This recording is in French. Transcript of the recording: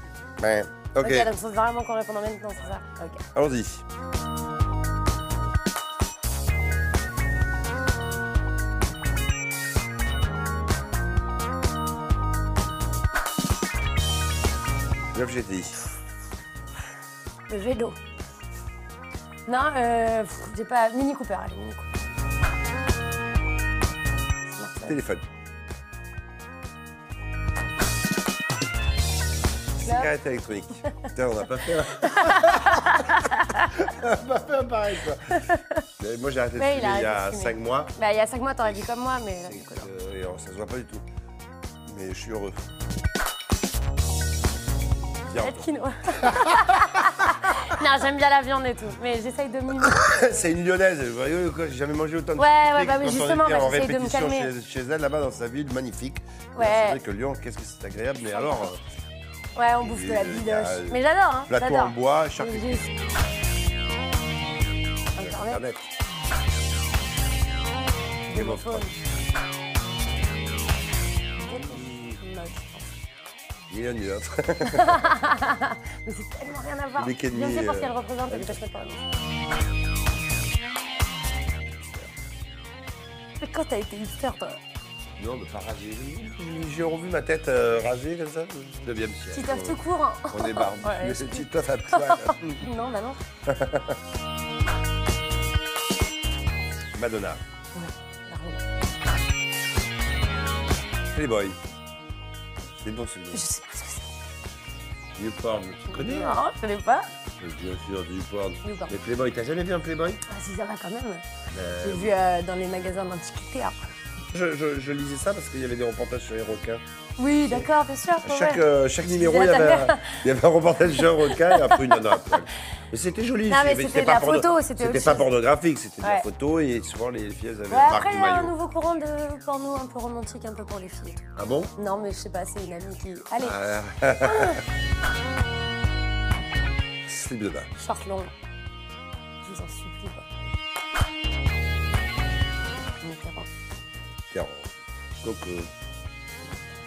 Ben, OK, Ok, donc c'est vraiment qu'on répond en même temps, c'est ça Ok. allons-y. L'objet dit. Le vélo. Non, euh, pff, j'ai pas. Mini Cooper, allez, Mini Cooper. Smartphone. Téléphone. Là. Cigarette électronique. Putain, on n'a pas fait. un- on n'a pas fait un pareil, quoi. Mais Moi, j'ai arrêté de Ouais, il a fumer il y a arrêté de fumer. 5 mois. Bah, il y a 5 mois, t'aurais dit comme moi, mais. là, Et, du coup, non. euh, et on- ça se voit pas du tout. Mais je suis heureux. Viande. Peut-être quinoa. non, j'aime bien la viande et tout, mais j'essaye de mimer. C'est une lyonnaise. Vous voyez, quoi, J'ai jamais mangé autant de Ouais, ouais, steak bah oui, quand on justement, était en bah, j'essaye de me répétition calmer. chez, chez elle, là-bas, dans sa ville, magnifique. Ouais. Alors, C'est vrai que Lyon, qu'est-ce que c'est agréable. Mais alors, euh, Ouais, on bouffe de la Et il y a, bidoche. euh, Mais j'adore, hein. plateau j'adore. en bois, Mais charcuterie. j'ai- Internet, Internet. Game of téléphone. Thrones. Mode, je pense. Il y en a une autre. Mais c'est tellement rien à voir. Des Kenny, Bien fait pour euh, ce qu'elle représente, elle est passionnée par la musique. Mais quand t'as été hipster, toi Non, mais pas rasé. J'ai revu ma tête euh, rasée comme ça, le 9e siècle. Tu t'offres tout court hein. On est barbu, Ouais. mais c'est une petite toffe à poil. Non, bah non. Madonna, Bah, Pardon. Playboy. C'est bon celui-là. Je sais pas ce que c'est. Newporn, tu connais hein Non, je connais pas. Bien sûr, du porn. Newporn. Mais Playboy, t'as jamais vu un Playboy Ah, si, ça va quand même. Euh, J'ai vu euh, dans les magasins hein. d'antiquité après. je, je- je lisais ça parce qu'il y avait des reportages sur les requins. Oui, d'accord, bien sûr. À ouais, chaque, ouais. euh, chaque numéro, disais il y, à ta avait un, il y avait un reportage sur un requin et après une nana à poil. Mais c'était joli. Non, mais c'est- c'était de la porno- photo, c'était C'était autre pas chose. pornographique, c'était de la Ouais. photo et souvent les filles, elles avaient Ouais, la marque après, du il y a un maillot. nouveau courant de porno un peu romantique, un peu pour les filles. et tout. Ah bon Non, mais je sais pas, c'est une amie qui. Allez, Ah. Slip de bain. short long. Je vous en supplie, quoi. Mitterrand. Tiens, Donc,